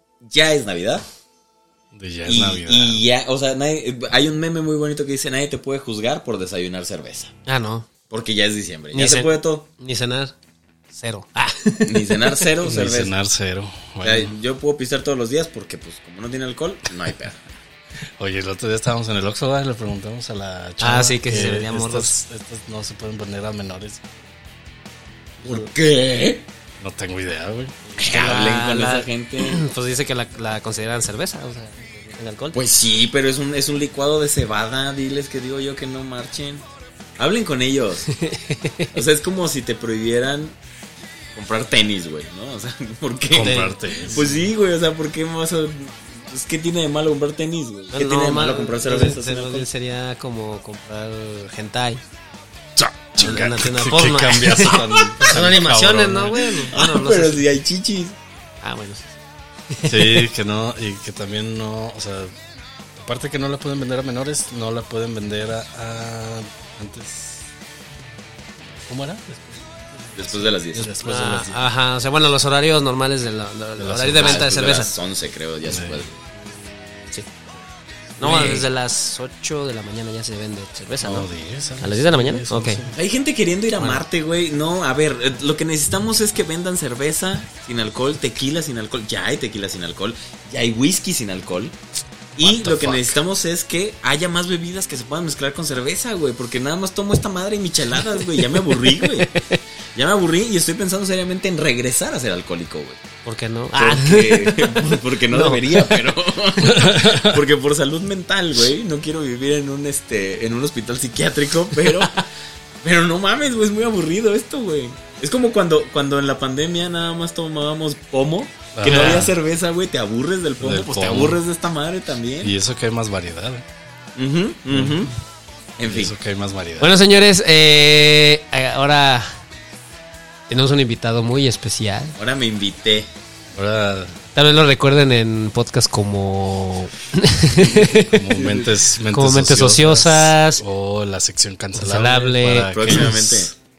ya es Navidad. De ya es Y, Navidad. y ya, o sea, nadie- hay un meme muy bonito que dice, nadie te puede juzgar por desayunar cerveza. ah, no. Porque ya es diciembre. Ni Ya se cen- puede todo. Ni cenar. Cero. Ah. Ni cenar cero Ni cerveza. cenar cero. O Bueno, sea, yo puedo pisar todos los días porque, pues, como no tiene alcohol, no hay pedo. Oye, el otro día estábamos en el Oxxo ¿verdad? y le preguntamos a la chava. Ah, sí, que si se vendían morros. estas, estas no se pueden vender a menores. ¿Por qué? No tengo idea, güey. Que hablen Ah, con la- esa gente. Pues dice que la, la consideran cerveza, o sea, el alcohol. Pues sí, pero es un, es un licuado de cebada. Diles que digo yo que no marchen. Hablen con ellos. O sea, es como si te prohibieran comprar tenis, güey, ¿no? O sea, ¿por qué? Comprar tenis. Pues sí, güey, o sea, ¿por qué más? Pues, ¿qué tiene de malo comprar tenis, güey? ¿Qué tiene de malo comprar cerveza? sin alcohol? Sería como comprar hentai. Cha, chinga, Una tienda ¿qué- porno. pues, qué cambiazo tan- Son tan animaciones, cabrón, ¿no, güey? Ah, Bueno, no pero sé. si hay chichis. Ah, bueno. sí. Sí, que no, y que también no, o sea, aparte que no la pueden vender a menores, no la pueden vender a, a- antes. ¿Cómo era? Después de las 10. Después Ah, de las diez. Ajá, o sea, bueno, los horarios normales del horario de, venta Ah, de Ah, Después cerveza. pues, las 11, creo, ya se Sí. puede. No, Sí. desde las 8 de la mañana ya se vende cerveza, ¿no? No, diez, ¿A las 10 de la mañana? diez, Ok. once. Hay gente queriendo ir a Marte, güey. No, a ver, eh, lo que necesitamos es que vendan cerveza sin alcohol, tequila sin alcohol. Ya hay tequila sin alcohol, ya hay whisky sin alcohol. Y What the lo que fuck? necesitamos es que haya más bebidas que se puedan mezclar con cerveza, güey. Porque nada más tomo esta madre y micheladas, güey. Ya me aburrí, güey. Ya me aburrí y estoy pensando seriamente en regresar a ser alcohólico, güey. ¿Por qué no? Ah, Porque, pues, porque no, No. debería, pero. Porque por salud mental, güey. No quiero vivir en un este. en un hospital psiquiátrico, pero. Pero no mames, güey, es muy aburrido esto, güey. Es como cuando, cuando en la pandemia nada más tomábamos pomo, que no Ajá. había cerveza, güey, te aburres del pomo, Del pues te pomo. aburres de esta madre también. Y eso que hay más variedad. eh. Ujú, ujú. En Y fin. eso que hay más variedad. Bueno, señores, eh, ahora tenemos un invitado muy especial. Ahora me invité. Ahora, Tal vez lo recuerden en podcast como... como mentes, mentes, Como mentes ociosas. O la sección cancelable. Cancelable. para Próximamente. aquellos-